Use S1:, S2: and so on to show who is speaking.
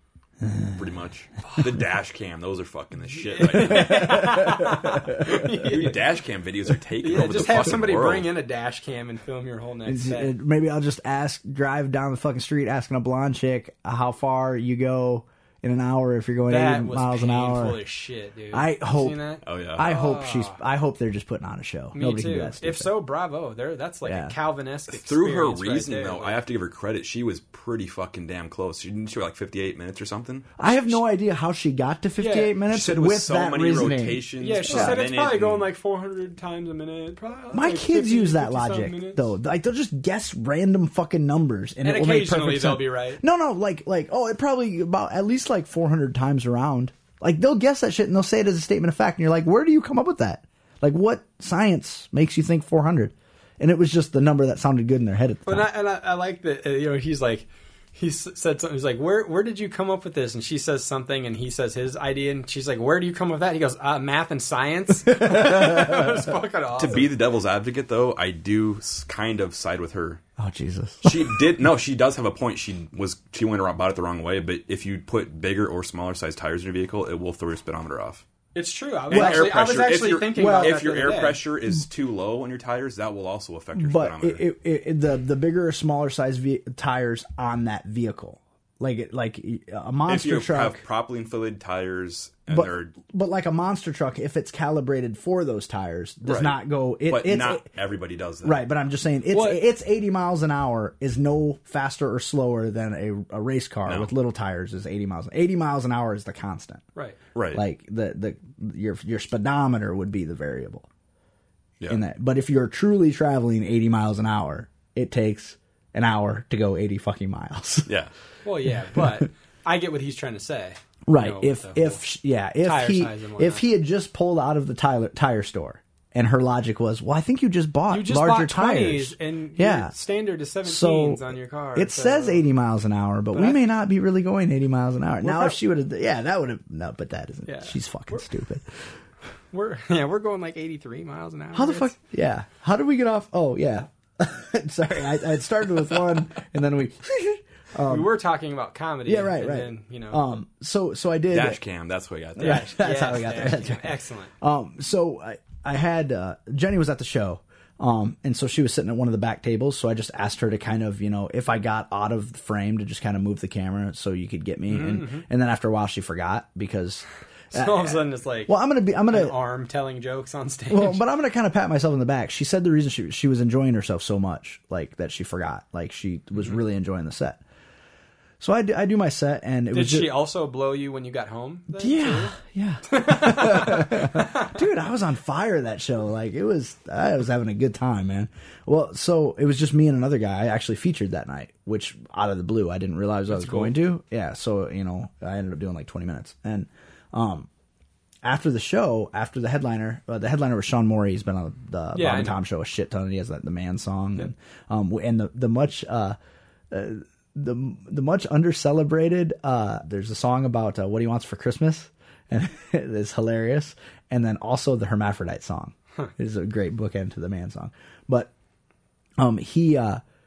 S1: Pretty much. The dash cam. Those are fucking the shit. Right now. Your dash cam videos are taking
S2: Yeah,
S1: over
S2: just
S1: the
S2: have
S1: fucking
S2: somebody
S1: world.
S2: bring in a dash cam and film your whole next
S3: It's-
S2: set.
S3: it- maybe I'll just ask drive down the fucking street asking a blonde chick how far you go in an hour if you're going
S2: that
S3: 80
S2: was
S3: miles an
S2: painful
S3: hour.
S2: as shit, dude.
S3: I
S2: You
S3: hope-
S2: Seen that? Ah.
S1: Oh yeah.
S3: I hope she's. I hope they're just putting on a show.
S2: Me
S3: Nobody can do
S2: too.
S3: that.
S2: If
S3: stupid.
S2: so, bravo. There, that's like
S3: Yeah.
S2: a Calvin-esque
S1: Through her
S2: experience right
S1: reasoning,
S2: there.
S1: though, I
S2: Like,
S1: have to give her credit. She was pretty fucking damn close. She didn't she were like 58 minutes or something.
S3: I have no idea how she got to 58
S2: Yeah.
S1: She
S3: minutes
S1: said with,
S3: with
S1: so
S3: that
S1: many
S3: reasoning.
S1: rotations.
S2: yeah, she
S1: per
S2: said it's
S1: minute
S2: probably
S1: and-
S2: going like 400 times a minute. Probably
S3: My
S2: like
S3: kids
S2: 50,
S3: use that
S2: 50 -some
S3: logic
S2: minutes.
S3: though. Like they'll just guess random fucking numbers, and,
S2: And
S3: it will make
S2: occasionally
S3: perfect
S2: they'll
S3: sense.
S2: be right.
S3: No, no, like like oh, it probably about at least like four hundred times around. Like they'll guess that shit and they'll say it as a statement of fact, and you're like, where do you come up with that? Like what science makes you think four hundred? And it was just the number that sounded good in their head at the
S2: But
S3: time.
S2: I, and I, I like that. uh, You know, he's like, he s- said something. He's like, "Where where did you come up with this?" And she says something, and he says his idea, and she's like, "Where do you come up with that?" He goes, uh, "Math and science." it was fucking awesome.
S1: To be the devil's advocate, though, I do s- kind of side with her.
S3: oh Jesus!
S1: She did no, she does have a point. She was she went around about it the wrong way. But if you put bigger or smaller sized tires in your vehicle, it will throw your speedometer off.
S2: it's true. I was
S1: And
S2: actually, I was
S1: pressure. If
S2: actually
S1: your-
S2: thinking
S3: well,
S2: about
S1: if
S2: that
S1: your
S2: the
S1: air
S2: other day.
S1: pressure is too low on your tires, that will also affect your
S3: But
S1: speedometer.
S3: it, it, it, the the bigger or smaller size ve- tires on that vehicle. like like a
S1: If you
S3: monster truck.
S1: have properly inflated tires and
S3: but,
S1: they're
S3: but like a monster truck, if it's calibrated for those tires, does
S1: Right.
S3: not go. It,
S1: but
S3: it's,
S1: not
S3: it-
S1: everybody does that.
S3: right. But I'm just saying, it's
S2: Well-
S3: it's 80 miles an hour is no faster or slower than a, a race car with little tires is 80 miles. 80 miles an hour is the constant.
S2: Right.
S1: Right.
S3: Like the the your your speedometer would be the variable
S1: yeah.
S3: in that. But if you're truly traveling 80 miles an hour, it takes an hour to go 80 fucking miles.
S1: Yeah.
S2: Well, yeah, but I get what he's trying to say. you
S3: Right.
S2: know,
S3: if
S2: with the
S3: if
S2: whole-
S3: sh yeah, if
S2: tire
S3: he
S2: size and whatnot.
S3: if he had just pulled out of the tire tire store and her logic was, well, I think you just bought
S2: you just
S3: larger
S2: bought
S3: tires.
S2: 20s and
S3: yeah.
S2: your standard is 17s
S3: so
S2: on your car.
S3: it
S2: so-
S3: says 80 miles an hour, but, we
S2: I-
S3: may not be really going 80 miles an hour. Now,
S2: prob-
S3: if she would have, yeah, that would have no, but that isn't.
S2: Yeah.
S3: She's fucking stupid.
S2: We're yeah, we're going like 83 miles an hour.
S3: How the
S2: It's-
S3: fuck? Yeah. How did we get off? Oh yeah. Sorry, I, I started with one, and then we.
S2: we were talking about comedy.
S3: Yeah, right,
S2: and
S3: right.
S2: Then, you know,
S3: Um. So so I did.
S1: Dash cam, that's what I got there.
S3: Right, that's how we got there.
S2: yes,
S3: That's
S2: yeah,
S3: right.
S2: Excellent.
S3: Um, so I, I had uh, Jenny was at the show, um, and so she was sitting at one of the back tables. So I just asked her to kind of, you know, if I got out of the frame to just kind of move the camera so you could get me.
S2: Mm-hmm.
S3: And and then after a while, she forgot because.
S2: So all of a sudden it's like
S3: Well, I'm gonna be. I'm
S2: an
S3: gonna.
S2: arm telling jokes on stage.
S3: Well, but I'm gonna kind of pat myself in the back. She said the reason she she was enjoying herself so much, like that she forgot, like she was
S2: Mm-hmm.
S3: really enjoying the set. So I do, I do my set, and it
S2: Did
S3: was just,
S2: she also blow you when you got home? then,
S3: Yeah, yeah. Dude, I was on fire that show. Like it was, I was having a good time, man. Well, so it was just me and another guy. I actually featured that night, which out of the blue, I didn't realize I was going to. Yeah, so you know, I ended up doing like twenty minutes, and um, after the show, after the headliner, uh, the headliner was Sean Morey. He's been on the
S2: Yeah,
S3: Bob
S2: I
S3: and
S2: know.
S3: Tom show a shit ton. He has that the man song, and um, w- and the the much uh the the much under celebrated uh there's a song about uh, what he wants for christmas and it's hilarious and then also the hermaphrodite song is a great bookend to the man song but um he uh